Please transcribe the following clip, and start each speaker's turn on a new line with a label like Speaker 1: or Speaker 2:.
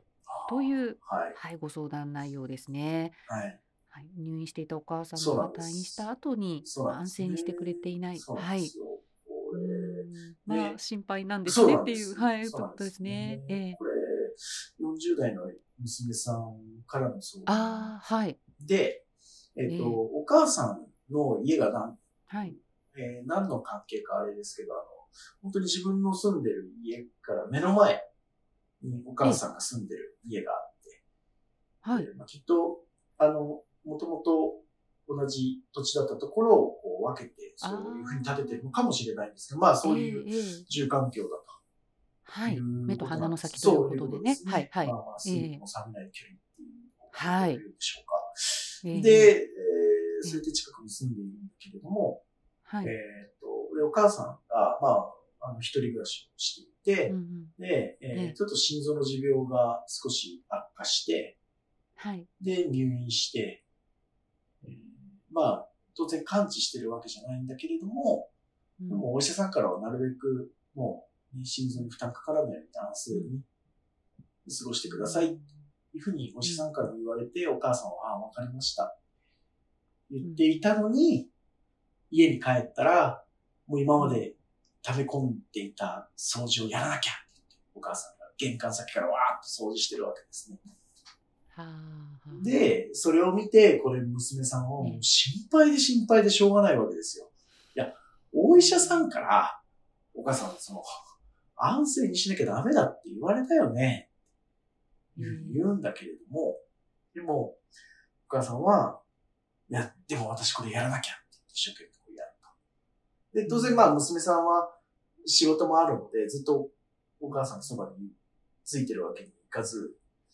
Speaker 1: と
Speaker 2: う。
Speaker 1: いう
Speaker 2: はい。
Speaker 1: はいご相談内容ですね。
Speaker 2: はい。
Speaker 1: はい、入院していたお母さん
Speaker 2: そうな
Speaker 1: が
Speaker 2: んです
Speaker 1: 退院した後に、
Speaker 2: そう
Speaker 1: まあ
Speaker 2: なんで
Speaker 1: 安
Speaker 2: すね
Speaker 1: 静にしてくれていない。
Speaker 2: そうな
Speaker 1: は
Speaker 2: ん
Speaker 1: い
Speaker 2: で。すよ。こ
Speaker 1: う
Speaker 2: れ
Speaker 1: んま
Speaker 2: ね
Speaker 1: あ心配なんです
Speaker 2: そう
Speaker 1: ね
Speaker 2: な
Speaker 1: っ
Speaker 2: ん
Speaker 1: て
Speaker 2: で
Speaker 1: い
Speaker 2: す
Speaker 1: うはい
Speaker 2: そう
Speaker 1: こ
Speaker 2: なん
Speaker 1: とですね。ええ
Speaker 2: これ、40代の娘さんからの相談
Speaker 1: ああはい
Speaker 2: で、えっ、と、
Speaker 1: ええ
Speaker 2: お母さんの家がなん、
Speaker 1: はい。
Speaker 2: えー何の関係かあれですけど、あの、本当に自分の住んでる家から目の前にお母さんが住んでる家があって、
Speaker 1: はい。
Speaker 2: でまあ、きっと、あの、もともと同じ土地だったところをこう分けて、そういうふうに建ててるのかもしれないんですけど、まあそういう
Speaker 1: ええええ
Speaker 2: 住環境だと
Speaker 1: は
Speaker 2: いう
Speaker 1: い
Speaker 2: こと。なんです。
Speaker 1: 目と鼻の先ということでね
Speaker 2: そうい
Speaker 1: はいはい
Speaker 2: まあまあ、水分も冷めない距離っていう
Speaker 1: は
Speaker 2: とい。
Speaker 1: い
Speaker 2: うんでしょうか。
Speaker 1: ええ
Speaker 2: で、えー、それで近くに住んでいるんだけれども、
Speaker 1: はい。
Speaker 2: えーっと、でお母さんが、まあ、あの、一人暮らしをしていて、
Speaker 1: うんうん
Speaker 2: で、えー
Speaker 1: ええ
Speaker 2: ちょっと心臓の持病が少し悪化して、
Speaker 1: はい。
Speaker 2: で、入院して、えーまあ、当然完治してるわけじゃないんだけれども、
Speaker 1: うん
Speaker 2: でもお医者さんからはなるべく、もうね、心臓に負担かからないように安静に過ごしてください。っていうふうにお医者さんから言われて、お母さんは、ああ、わかりました。言っていたのに、家に帰ったら、もう今まで溜め込んでいた掃除をやらなきゃって言ってお母さんが玄関先からわーっと掃除してるわけですね。
Speaker 1: はあはあ、
Speaker 2: で、それを見て、これ娘さんはもう心配で心配でしょうがないわけですよ。いや、お医者さんから、お母さんはその、安静にしなきゃダメだって言われたよね。いうふうに言うんだけれども、でも、お母さんは、いや、でも私これやらなきゃって一生懸命こうやると。で、当然まあ娘さんは仕事もあるので、ずっとお母さんのそばについてるわけにいかず、